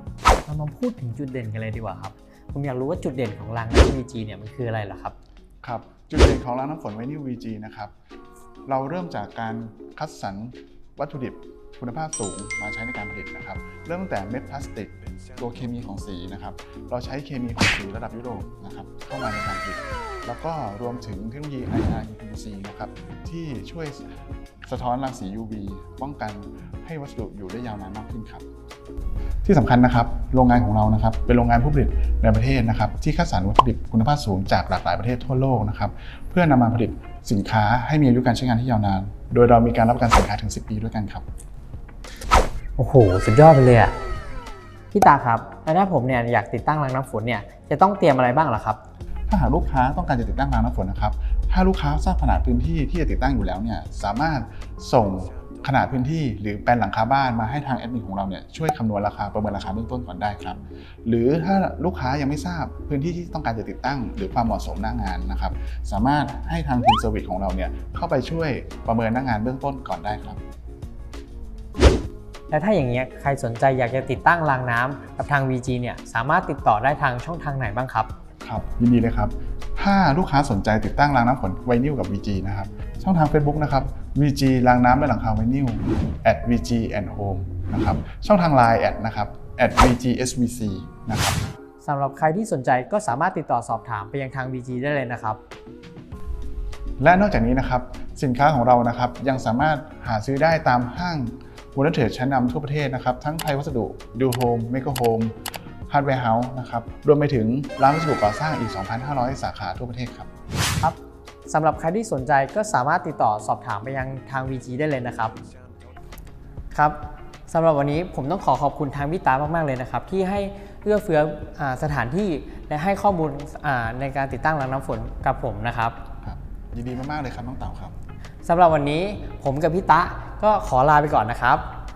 เรามาพูดถึงจุดเด่นกันเลยดีกว่าครับ ผมอยากรู้ว่าจุดเด่นของรางน้ำ VG เนี่ยมันคืออะไรเหรอครับครับจุดเด่นของร้านน้ำฝนไวนิล VG นะครับ เราเริ่มจากการคัดสรรวัตถุดิบคุณภาพสูงมาใช้ในการผลิตนะครับ เริ่มแต่เม็ดพลาสติก ตัวเคมีของสีนะครับ เราใช้เคมีของสีระดับยุโรปนะครับเข้ามาในการผลิต แล้วก็รวมถึงเทคโนโลยี IR UPVC นะครับที่ช่วยสะท้อนรังสี UV ป้องกันให้วัสดุอยู่ได้ยาวนานมากขึ้นครับ ที่สำคัญนะครับโรงงานของเรานะครับเป็นโรงงานผู้ผลิตในประเทศนะครับ ที่คัดสรรวัตถุดิบคุณภาพสูงจากหลากหลายประเทศทั่วโลกนะครับเพื่อนำมาผลิต สินค้าให้มีอายุการใช้งานที่ยาวนาน โดยเรามีการรับประกันสินค้าถึง 10 ปีด้วยกันครับ โอ้โห สุดยอดไปเลยอะพี่ตาครับ แล้วถ้าผมเนี่ยอยากติดตั้งรางน้ำฝนเนี่ย จะต้องเตรียมอะไรบ้างเหรอครับ ถ้าหากลูกค้าต้องการจะติดตั้งรางน้ำฝนนะครับ ถ้าลูกค้าทราบขนาดพื้นที่ที่จะติดตั้งอยู่แล้วเนี่ย สามารถส่ง ขนาดพื้นที่หรือแปลนหลังคาบ้านมาให้ทางแอดมินของเราเนี่ยช่วยคำนวณราคาประเมินราคาเบื้องต้นก่อนได้ครับ หรือถ้าลูกค้ายังไม่ทราบพื้นที่ที่ต้องการจะติดตั้ง หรือความเหมาะสมหน้างานนะครับ สามารถให้ทางทีมเซอร์วิสของเราเนี่ยเข้าไปช่วยประเมินหน้างานเบื้องต้นก่อนได้ครับ แล้วถ้าอย่างเงี้ยใครสนใจอยากจะติดตั้งรางน้ำกับทาง VG เนี่ยสามารถติดต่อได้ทางช่องทางไหนบ้างครับครับยินดีเลยครับ ถ้าลูกค้าสนใจติดตั้งรางน้ำฝนไวนิลกับ VG นะครับ ช่องทาง Facebook นะครับ VG รางน้ำและหลังคาไวนิล at VG and Home นะครับช่องทาง Line แอดนะครับ at VG SVC นะครับสำหรับใครที่สนใจก็สามารถติดต่อสอบถามไปยังทาง VG ได้เลยนะครับ และนอกจากนี้นะครับ สินค้าของเรานะครับยังสามารถหาซื้อได้ตามห้างมูลนิธิชั้นนำทั่วประเทศนะครับ ทั้งไทยวัสดุดูโฮมเมก a โฮมฮาร์ดแวร์เฮาส์นะครับรวมไปถึงร้านวัสดุก่อสร้างอีก 2,500 สาขาทั่วประเทศครับครับ สำหรับใครที่สนใจก็สามารถติดต่อสอบถามไปยังทาง VG ได้เลยนะครับ ครับสำหรับวันนี้ผมต้องขอขอบคุณทางพี่ตามาก ๆ เลยนะครับ ที่ให้เอื้อเฟื้ออาสถานที่และให้ข้อมูลอ่าในการติดตั้งรางน้ำฝนกับผมนะครับครับ ยินดีมาก ๆ เลยครับน้องเต่าครับสำหรับวันนี้ผมกับพี่ตะก็ขอลาไปก่อนนะครับ